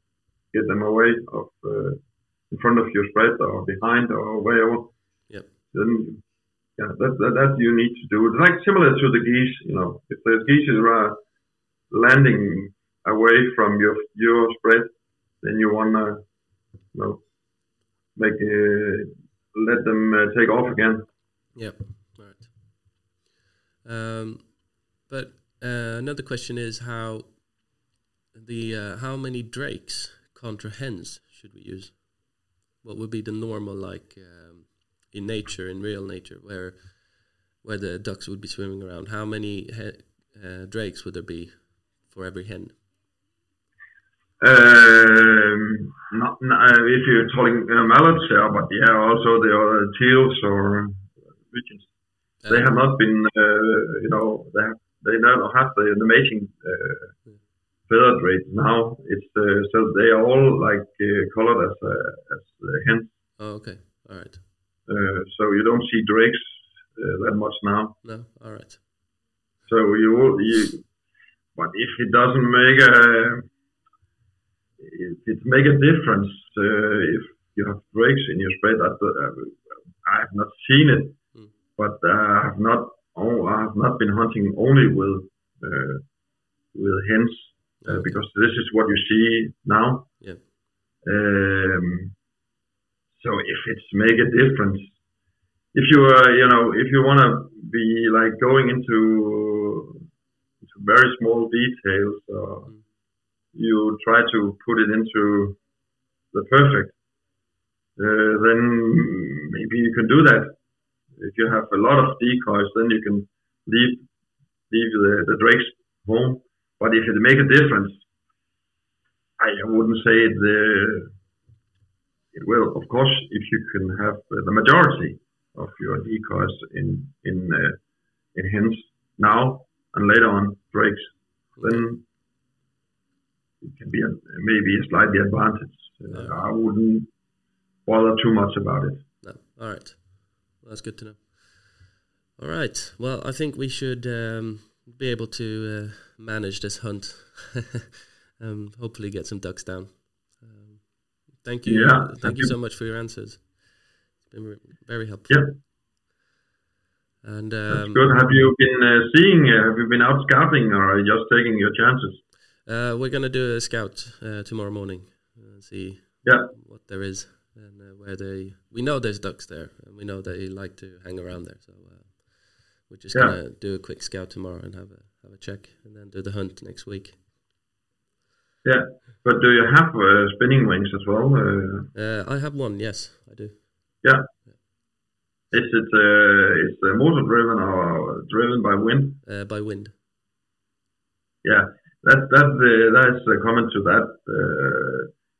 get them away of uh, in front of your spread or behind or wherever. Yep. Then yeah, that, that that you need to do. It's like similar to the geese, you know. If the geese are landing away from your your spread, then you wanna, you know, make uh, let them uh, take off again. Yep. All right. Um, but uh, another question is how the uh, how many drakes contra hens should we use? What would be the normal like um, in nature, in real nature, where where the ducks would be swimming around? How many he- uh, drakes would there be for every hen? Um, not, not, if you're talking uh, mallards, yeah, but yeah, also the other teals or uh, pigeons. they have not been, uh, you know, they have, they now have the, the mating uh, feathered rate now. It's uh, so they are all like uh, colored as uh, as uh, hens. Oh, okay. All right. Uh, so you don't see drakes uh, that much now. No. All right. So you will, you, but if it doesn't make a, if it make a difference uh, if you have drakes in your spread, I, I have not seen it, Mm. but uh, I have not. Oh, I have not been hunting only with uh, with hens uh, Okay. because this is what you see now. Yeah. Um, so if it's make a difference, if you are, you know, if you want to be like going into into very small details, uh, Mm. you try to put it into the perfect, uh, then maybe you can do that. If you have a lot of decoys, then you can leave leave the, the drakes home. But if it make a difference, I wouldn't say it, uh, it will. Of course, if you can have uh, the majority of your decoys in in uh, in hints now and later on drakes, then it can be a, maybe a slightly advantage. Uh, I wouldn't bother too much about it. No. All right. Well, that's good to know. All right. Well, I think we should um, be able to uh, manage this hunt. um, hopefully, get some ducks down. Um, thank you. Yeah, thank, thank you you. so much for your answers. It's been re- very helpful. Yeah, And that's um, good. Have you been uh, seeing? Uh, have you been out scouting, or are you just taking your chances? uh, we're gonna do a scout uh, tomorrow morning uh, and see Yeah. what there is and uh, where they. We know there's ducks there, and we know they like to hang around there. So uh, we're just Yeah. gonna do a quick scout tomorrow and have a have a check, and then do the hunt next week. Yeah, but do you have uh, spinning wings as well? Uh, Uh, I have one. Yes, I do. yeah. Is it uh, is the motor driven or driven by wind? Uh, by wind. Yeah, that that uh, that's a comment to that. Uh,